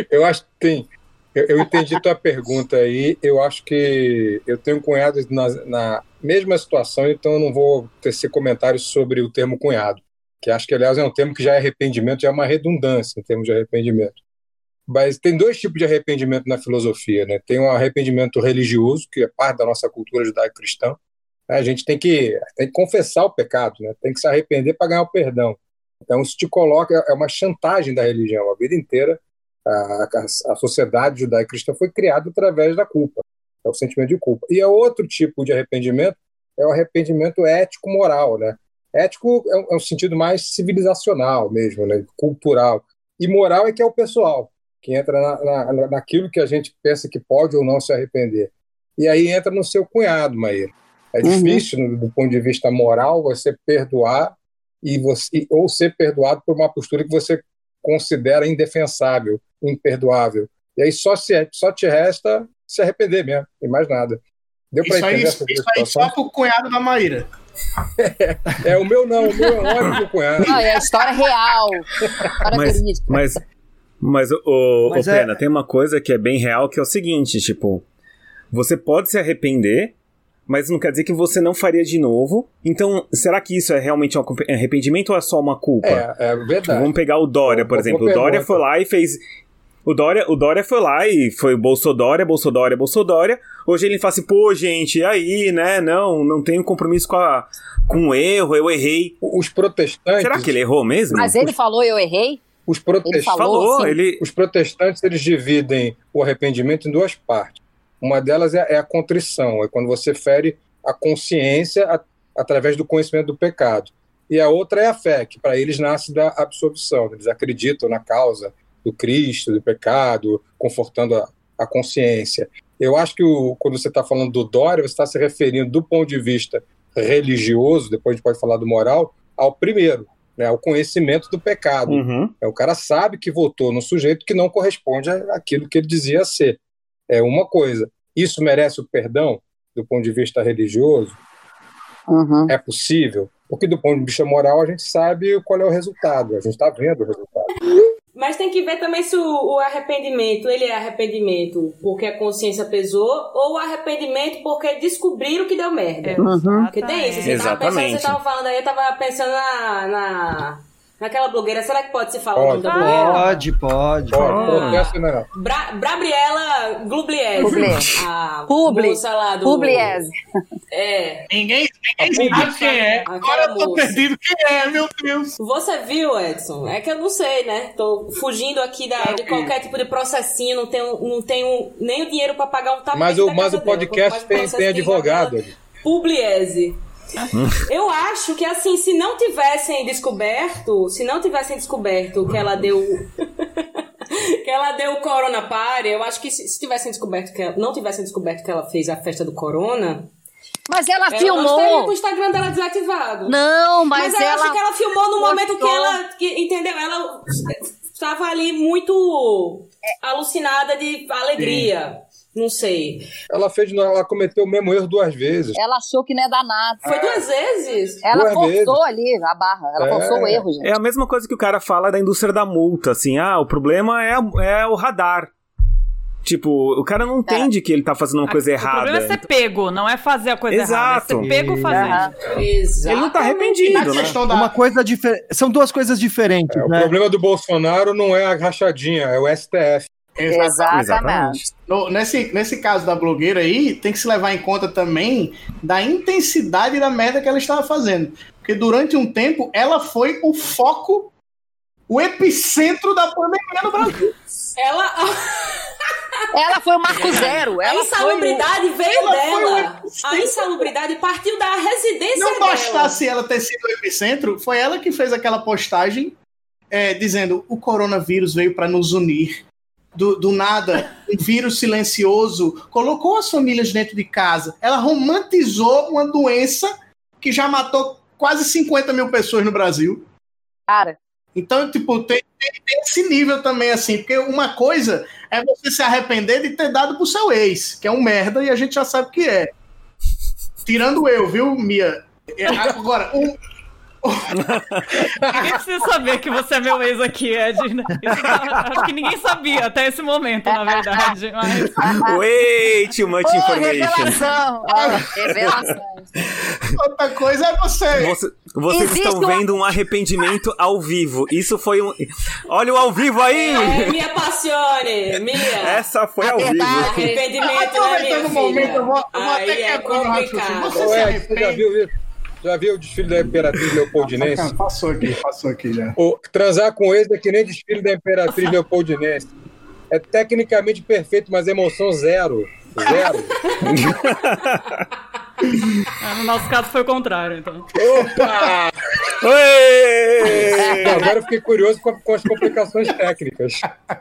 Eu acho que tem. Eu, eu entendi tua pergunta aí. Eu acho que eu tenho cunhados na, na mesma situação, então eu não vou tecer comentários sobre o termo cunhado, que acho que, aliás, é um termo que já é arrependimento, já é uma redundância em termos de arrependimento. Mas tem dois tipos de arrependimento na filosofia, né? Tem o arrependimento religioso, que é parte da nossa cultura judaico-cristã. A gente tem que, tem que confessar o pecado, né? Tem que se arrepender para ganhar o perdão. Então, isso te coloca, é uma chantagem da religião. A vida inteira, a, a, a sociedade judaico-cristã foi criada através da culpa, é o sentimento de culpa. E é outro tipo de arrependimento, é o arrependimento ético-moral, né? Ético é um, é um sentido mais civilizacional mesmo, né? cultural. E moral é que é o pessoal, que entra na, na, naquilo que a gente pensa que pode ou não se arrepender. E aí entra no seu cunhado, Maíra. É Uhum. difícil, no- do ponto de vista moral, você perdoar e você ou ser perdoado por uma postura que você considera indefensável, imperdoável. E aí só se só te resta se arrepender mesmo, e mais nada. Deu para Isso aí, entender isso essas duas aí só pro cunhado da Maíra. É o meu não, o meu é do cunhado. Não, é a história real. História Mas, verídica. mas, mas, o, Mas o é- Pena, tem uma coisa que é bem real, que é o seguinte, tipo, você pode se arrepender, mas não quer dizer que você não faria de novo. Então, será que isso é realmente um arrependimento ou é só uma culpa? É, é Tipo, verdade. vamos pegar o Dória, por Boa exemplo. O pergunta. Dória foi lá e fez. O Dória, o Dória foi lá e foi Bolsodória, Bolsodória, Bolsodória. Hoje ele fala assim, pô, gente, aí, né? Não, não tenho compromisso com, a, com o erro, eu errei. Os protestantes, Será que ele errou mesmo? Mas ele falou, eu errei? os Ele protestantes, falou, falou, assim, ele. os protestantes eles dividem o arrependimento em duas partes. Uma delas é, é a contrição, é quando você fere a consciência a- através do conhecimento do pecado. E a outra é a fé, que para eles nasce da absolvição. Eles acreditam na causa do Cristo, do pecado, confortando a, a consciência. Eu acho que o- quando você está falando do Dória, você está se referindo do ponto de vista religioso, depois a gente pode falar do moral, ao primeiro, né, ao conhecimento do pecado. Uhum. É, o cara sabe que votou no sujeito que não corresponde àquilo que ele dizia ser. É uma coisa. Isso merece o perdão do ponto de vista religioso? Uhum. É possível? Porque do ponto de vista moral a gente sabe qual é o resultado. A gente está vendo o resultado. Mas tem que ver também se o, o arrependimento, ele é arrependimento porque a consciência pesou ou arrependimento porque descobriram que deu merda. Uhum. Porque tem isso. Você tava pensando, Exatamente. você tava falando aí, eu tava pensando na, na, naquela blogueira, será que pode se falar o nome Pode. da blogueira? Pode, pode. Pode, Ah. Bra Brabriela Glubliese. A Publi. moça lá do... Pugliese. É. Ninguém, ninguém sabe quem é. Aquela Agora eu tô moça. perdido quem é, meu Deus. Você viu, Edson? É que eu não sei, né? Tô fugindo aqui da, de qualquer tipo de processinho, não tenho, não tenho nem o dinheiro pra pagar um tapete Mas o, mas o dela. podcast mais tem, tem advogado. Pugliese. Eu acho que assim, se não tivessem descoberto, se não tivessem descoberto que ela deu que ela deu o Corona Party, eu acho que se, se tivessem descoberto que ela, não tivessem descoberto que ela fez a festa do Corona, Mas ela ela não estaria com o filmou. Instagram dela desativado. Não, Mas, mas, eu ela. acho que ela filmou no momento que ela. que- entendeu? Ela estava ali muito alucinada de alegria. Não sei. Ela fez, ela cometeu o mesmo erro duas vezes. Ela achou que não é danado. Foi duas vezes? Ela Duas forçou vezes. ali a barra. Ela É. forçou o erro, gente. É a mesma coisa que o cara fala da indústria da multa, assim, ah, o problema é, é o radar. Tipo, o cara não entende que ele tá fazendo uma coisa O errada. problema é ser pego, não é fazer a coisa Exato. errada. É ser pego fazendo. Exato. Ele não tá E arrependido, né? da, Uma coisa diferente. São duas coisas diferentes, É, o né? problema do Bolsonaro não é a rachadinha, é o STF. Exatamente. Exatamente. No- nesse, nesse caso da blogueira aí, tem que se levar em conta também da intensidade da merda que ela estava fazendo. Porque durante um tempo ela foi o foco, o epicentro da pandemia no Brasil. Ela, Ela foi o Marco Zero. a Ela foi o... insalubridade veio Ela dela. A insalubridade partiu da residência Não dela. bastasse ela ter sido o epicentro, foi ela que fez aquela postagem é, dizendo o coronavírus veio para nos unir. Do, do nada, um vírus silencioso colocou as famílias dentro de casa. Ela romantizou uma doença que já matou quase 50 mil pessoas no Brasil. Cara, Então, tipo, tem, tem- esse nível também, assim, porque uma coisa é você se arrepender de ter dado pro seu ex, que é um merda e a gente já sabe o que é. Tirando eu, viu, Mia? É, Agora, um, Ninguém precisa saber que você é meu ex aqui, Ed. Isso não- acho que ninguém sabia até esse momento, na verdade. Mas Way too much Ô, information. revelação! Ó, revelação. outra coisa é você. Você- vocês Existe estão uma- vendo um arrependimento ao vivo. Isso foi um. Olha o ao vivo aí! É, me Mia. Essa foi ao verdade. vivo. Arrependimento, né, Aproveitando o momento, eu vou, eu vou Aí até é quebrar o raciocínio. complicado. Você Ô, se Ed, você já arrepende? viu isso? Já viu o desfile da Imperatriz Leopoldinense? Passou aqui, passou aqui já. O, transar com ex é que nem desfile da Imperatriz Leopoldinense. É tecnicamente perfeito, mas emoção zero. Zero. é, no nosso caso foi o contrário, então. Opa! Oi! Agora eu fiquei curioso com, com as complicações técnicas.